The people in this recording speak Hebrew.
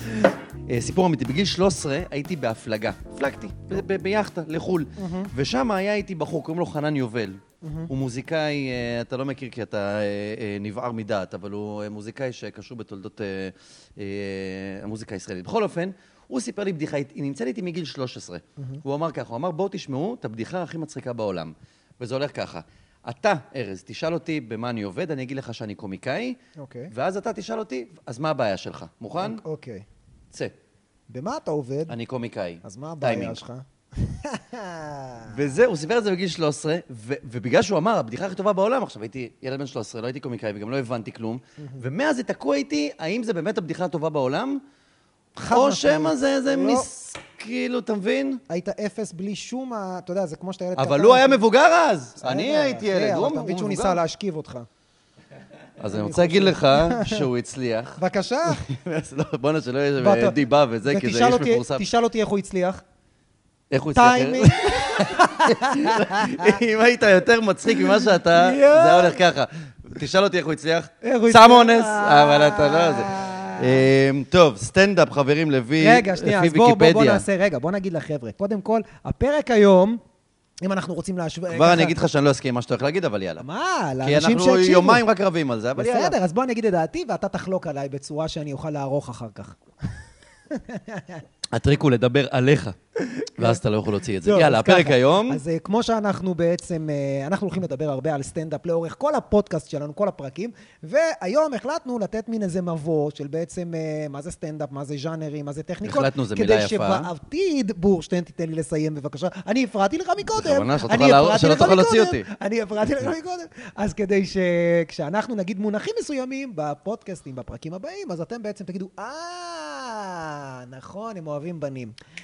אה, סיפור אמיתי, בגיל 13 הייתי בהפלגה. הפלגתי, ב- ב- ביאכטה, לחו"ל. ושם היה איתי בחור, קוראים לו חנן יובל. הוא מוזיקאי, אה, אתה לא מכיר כי אתה אה, אה, נבער מדעת, אבל הוא אה, מוזיקאי שקשור בתולדות אה, אה, המוזיקה הישראלית. בכל אופן, הוא סיפר לי בדיחה, היא נמצאת איתי מגיל 13. הוא אמר ככה, הוא אמר, בואו תשמעו את הבדיחה הכי מצחיקה בעולם. וזה הולך ככה. אתה, ארז, תשאל אותי במה אני עובד, אני אגיד לך שאני קומיקאי, אוקיי. ואז אתה תשאל אותי, אז מה הבעיה שלך? מוכן? אוקיי. צא. במה אתה עובד? אני קומיקאי. אז מה טיימינג. הבעיה שלך? וזה, הוא סיפר את זה בגיל 13, ו- ובגלל שהוא אמר, הבדיחה הכי טובה בעולם, עכשיו הייתי ילד בן 13, לא הייתי קומיקאי וגם לא הבנתי כלום, ומאז זה תקוע איתי, האם זה באמת הבדיחה הטובה בעולם, חד או משמעית. שמא זה, זה לא. מיס... כאילו, אתה מבין? היית אפס בלי שום ה... אתה יודע, זה כמו שאתה ילד אבל הוא היה אחי. מבוגר אז, אני בסדר, הייתי אחי, ילד, הוא אה, אבל אתה הוא מבין שהוא מבוגר. ניסה להשכיב אותך. אז אני רוצה להגיד לך שהוא הצליח. בבקשה. אז לא, בואנה, שלא יהיה שם ואתה- דיבה וזה, כי זה ותשאל איש אותי- מפורסם. תשאל אותי איך הוא הצליח. איך הוא הצליח? טיימינג. אם היית יותר מצחיק ממה שאתה, אה. יואו. זה היה הולך ככה. תשאל אותי איך הוא הצליח. איך הוא סם הצליח? אונס, אבל אתה לא... זה. אה. אמ, טוב, סטנדאפ, חברים, לפי רגע, שנייה, לפי אז בואו בוא, בוא ויקיפדיה. נעשה, רגע, בואו נגיד לחבר'ה. קודם כל, הפרק היום, אם אנחנו רוצים להשוות... כבר אני אגיד לך שאני לא אסכים עם מה שאתה הולך להגיד, אבל יאללה. מה? כי לאנשים אנחנו שהקשיבו. יומיים רק רבים על זה, אבל יאללה. בסדר, אז בוא אני אגיד את דעתי, ואתה תחלוק עליי בצורה שאני אוכל לערוך אחר כך. הטריק הוא לדבר עליך, ואז אתה לא יכול להוציא את זה. טוב, יאללה, אז הפרק ככה. היום, אז אה, כמו שאנחנו בעצם, אה, אנחנו הולכים לדבר הרבה על סטנדאפ לאורך כל הפודקאסט שלנו, כל הפרקים, והיום החלטנו לתת מין איזה מבוא של בעצם אה, מה זה סטנדאפ, מה זה ז'אנרים, מה זה טכניקות. החלטנו, זו מילה יפה. כדי שבעתיד, בורשטיין, תיתן לי לסיים בבקשה. אני הפרעתי לך מקודם. בכוונה, שלא אני תוכל לה- הפרעתי שלא לך תוכל להוציא מקודם. אותי. אני הפרעתי לך מקודם. אז כדי שכשאנחנו נגיד מונחים מסוימים בפודקאסטים, בפרקים הבאים, אז אתם בעצם תגידו, אה, נכון, הם אוהבים בנים.